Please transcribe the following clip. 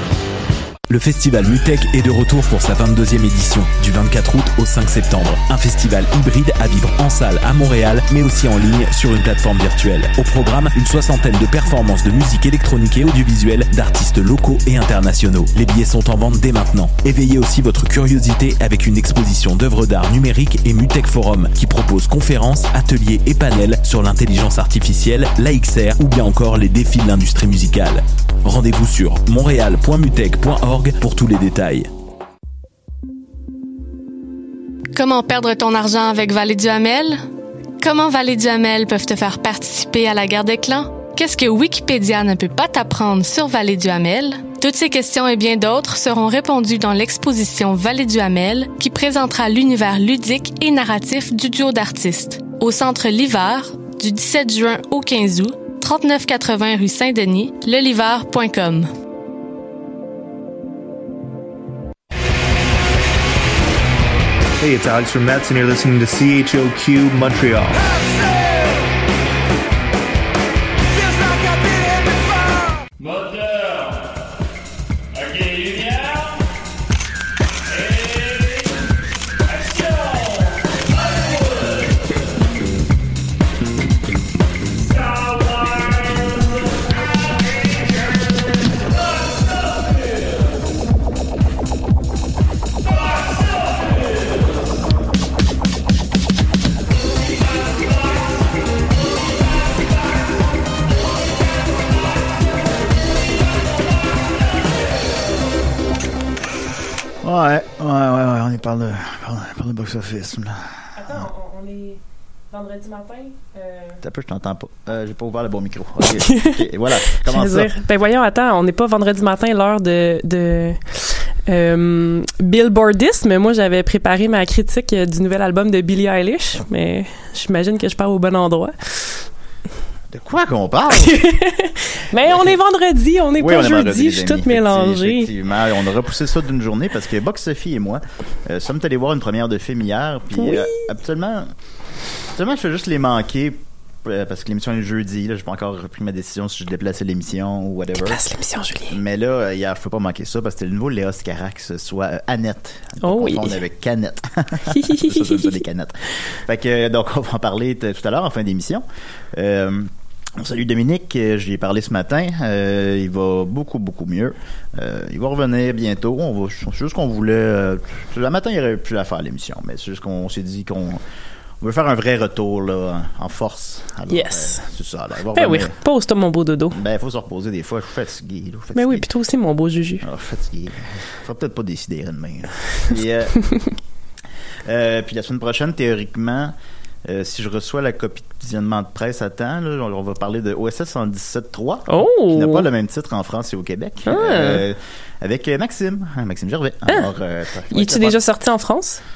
Le festival Mutech est de retour pour sa 22e édition, du 24 août au 5 septembre. Un festival hybride à vivre en salle à Montréal, mais aussi en ligne sur une plateforme virtuelle. Au programme, une soixantaine de performances de musique électronique et audiovisuelle d'artistes locaux et internationaux. Les billets sont en vente dès maintenant. Éveillez aussi votre curiosité avec une exposition d'œuvres d'art numérique et Mutech Forum qui propose conférences, ateliers et panels sur l'intelligence artificielle, l'AXR ou bien encore les défis de l'industrie musicale. Rendez-vous sur montréal.mutech.org pour tous les détails. Comment perdre ton argent avec Vallée du Hamel? Comment Vallée du Hamel peuvent te faire participer à la guerre des clans? Qu'est-ce que Wikipédia ne peut pas t'apprendre sur Vallée du Hamel? Toutes ces questions et bien d'autres seront répondues dans l'exposition Vallée du Hamel qui présentera l'univers ludique et narratif du duo d'artistes. Au centre L'Hiver, du 17 juin au 15 août, 3980 rue Saint-Denis, leliver.com. Hey, it's Alex from Mets, and you're listening to CHOQ Montreal. Ouais, ouais, ouais, ouais, on y parle de, on parle de box-office. là. Attends, on, on est vendredi matin. euh, T'as peu, je t'entends pas. Euh, J'ai pas ouvert le bon micro. Ok, ok, voilà, comment je veux ça? dire, ben voyons, attends, on n'est pas vendredi matin l'heure de, de euh, billboardisme. Moi, j'avais préparé ma critique euh, du nouvel album de Billie Eilish, mais j'imagine que je pars au bon endroit. De quoi qu'on parle? Mais on est vendredi, on n'est Oui, pas on est vendredi, jeudi, les je suis amis. toute Effecti- mélangée. Effectivement, on a repoussé ça d'une journée parce que Box Sophie et moi euh, sommes allés voir une première de film hier. Puis Oui. euh, habituellement, habituellement, je fais juste les manquer euh, parce que l'émission est jeudi. Là, j'ai pas encore repris ma décision si je déplaçais l'émission ou whatever. Place l'émission, Julien. Mais là, euh, hier, je peux pas manquer ça parce que c'était le nouveau Léa Scarax, soit euh, Annette. Oh oui. On avait Canette. ça, j'aime ça, les canettes. Fait que, euh, donc, on va en parler t- tout à l'heure en fin d'émission. Euh, Salut Dominique, euh, j'y ai parlé ce matin. Euh, il va beaucoup, beaucoup mieux. Euh, il va revenir bientôt. On va, c'est juste qu'on voulait. euh, le matin, il aurait pu la faire l'émission, mais c'est juste qu'on s'est dit qu'on on veut faire un vrai retour là, en force. Alors, Yes. euh, c'est ça. là, il va Ben oui, revenir. repose-toi mon beau dodo. Ben, il faut se reposer des fois. Je suis fatigué. là, je suis Ben oui, fatigué. puis toi aussi, mon beau Juju. Ah, fatigué. Faut peut-être pas décider demain. là. Puis, euh, euh, puis la semaine prochaine, théoriquement, euh, si je reçois la copie de visionnement de presse à temps, là, on, on va parler de OSS 117.3, qui n'a Oh! pas le même titre en France et au Québec, Ah. euh, avec euh, Maxime, hein, Maxime Gervais. Alors, euh, Il est-tu ouais, déjà sorti en France?